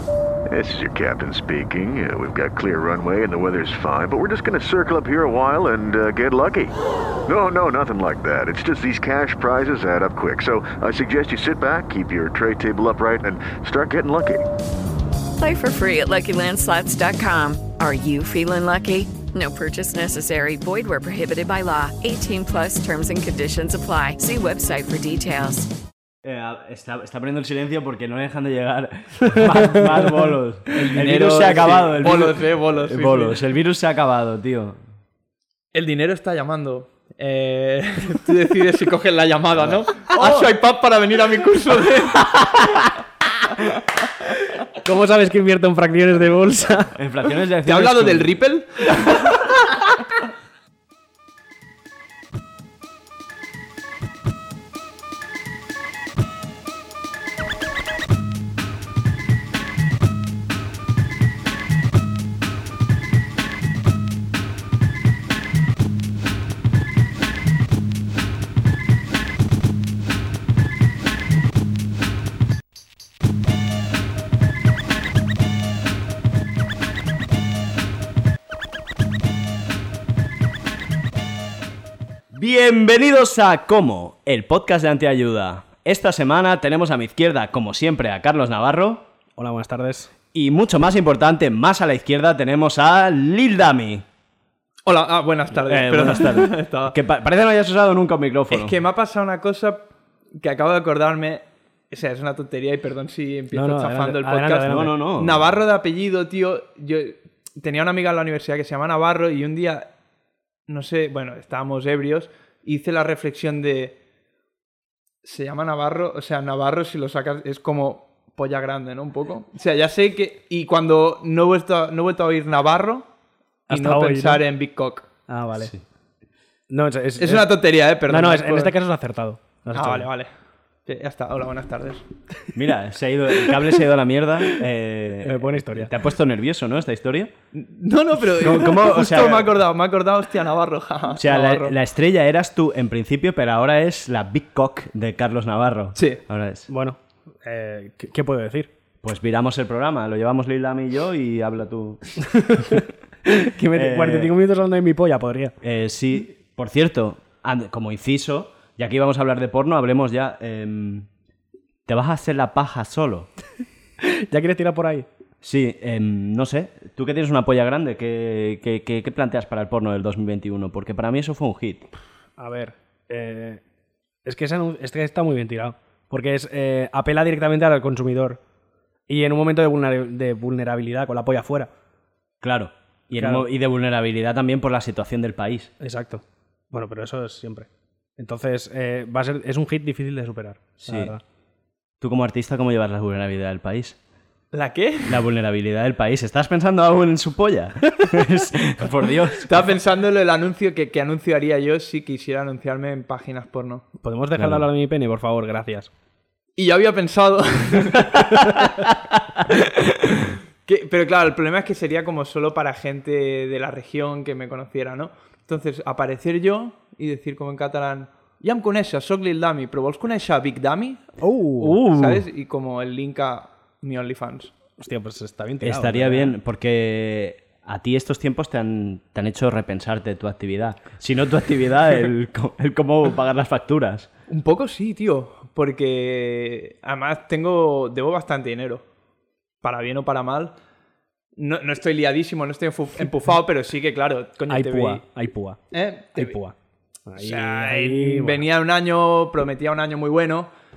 This is your captain speaking. Uh, we've got clear runway and the weather's fine, but we're just going to circle up here a while and uh, get lucky. No, no, nothing like that. It's just these cash prizes add up quick. So I suggest you sit back, keep your tray table upright, and start getting lucky. Play for free at LuckyLandSlots.com. Are you feeling lucky? No purchase necessary. Void where prohibited by law. 18 plus terms and conditions apply. See website for details. Eh, está, está poniendo el silencio porque no le dejan de llegar más, más bolos. El, virus se ha acabado. El bolos, virus, eh, bolos. sí, sí. bolos. El virus se ha acabado, tío. El dinero está llamando. Eh, tú decides si coges la llamada, ¿no? Oh. Haz su iPad para venir a mi curso de... ¿Cómo sabes que invierto en fracciones de bolsa? Inflaciones de ¿Te ha hablado del Ripple? Bienvenidos a Como, el podcast de Antiayuda. Esta semana tenemos a mi izquierda, como siempre, a Carlos Navarro. Hola, buenas tardes. Y mucho más importante, más a la izquierda, tenemos a Lil Dami. Hola, ah, buenas tardes. Eh, perdón. buenas tardes. Estaba- Que pa- parece que no hayas usado nunca un micrófono. Es que me ha pasado una cosa que acabo de acordarme. O sea, es una tontería y perdón si empiezo No, no, chafando adelante, el podcast. adelante, adelante. No, no, no. Navarro de apellido, tío. Yo tenía una amiga en la universidad que se llama Navarro y un día, no sé, bueno, estábamos ebrios, hice la reflexión de. Se llama Navarro, o sea, Navarro si lo sacas es como polla grande, ¿no? Un poco. O sea, ya sé que. Y cuando no he vuelto a, no he vuelto a oír Navarro y Hasta no hoy, pensar ¿no? en Big Cock. Ah, vale. No, es, es- Es una tontería, ¿eh? No, Perdón. no, es- en por- este caso es acertado. Lo has Ah, hecho vale, bien. vale. Sí, Ya está, hola, buenas tardes. Mira, se ha ido, el cable se ha ido a la mierda. eh, Eh, buena historia. Te ha puesto nervioso, ¿no? Esta historia. No, no, pero ¿Cómo- cómo? O justo sea- me he acordado, me he acordado, hostia, Navarro. jaja, O sea, la, Navarro. la estrella eras tú en principio, pero ahora es la Big Cock de Carlos Navarro. Sí. Ahora es. Bueno, eh, ¿qué, qué puedo decir? Pues viramos el programa, lo llevamos Lil Dami y yo y habla tú. Que me- Eh, 45 minutos hablando de mi polla, podría. Eh, sí, por cierto, and- como inciso, ya que íbamos a hablar de porno, hablemos ya. em, ¿Te vas a hacer la paja solo? ¿Ya quieres tirar por ahí? Sí, em, no sé. Tú que tienes una polla grande, ¿qué, qué, qué- qué planteas para el porno del 2021? Porque para mí eso fue un hit. A ver, eh, es, que ese anun- es que está muy bien tirado. Porque es, eh, apela directamente al consumidor. Y en un momento de, vulnera- de vulnerabilidad, con la polla fuera. Claro. Y, en Claro. mo- y de vulnerabilidad también por la situación del país. Exacto. Bueno, pero eso es siempre. Entonces, eh, va a ser, es un hit difícil de superar. la Sí. verdad. Tú como artista, ¿cómo llevas la vulnerabilidad del país? ¿La qué? La vulnerabilidad del país. ¿Estás pensando algo en su polla? Es- por Dios. Estaba pensando en el anuncio que, que anuncio haría yo si quisiera anunciarme en páginas porno. ¿Podemos dejar Claro. de hablar de mi pene, por favor? Gracias. Y yo había pensado. que- pero claro, el problema es que sería como solo para gente de la región que me conociera, ¿no? Entonces, aparecer yo y decir como en catalán. Jam con esa, soc Lil Dami, pero vos con esa Big Dami, ¡Uh! ¿sabes? Y como el link a mi OnlyFans. Hostia, pues está bien tirado. Estaría ¿verdad? bien, porque a ti estos tiempos te han, te han hecho repensarte tu actividad. Si no tu actividad, el, co- el cómo pagar las facturas. Un poco sí, tío. Porque además tengo. debo bastante dinero. Para bien o para mal. No, no estoy liadísimo, no estoy enfu- empufado, pero sí que, claro, coño, Hay te púa, vi- hay púa, ¿Eh? Te hay vi- púa. o Ahí, sea, ahí, bueno. venía un año, prometía un año muy bueno.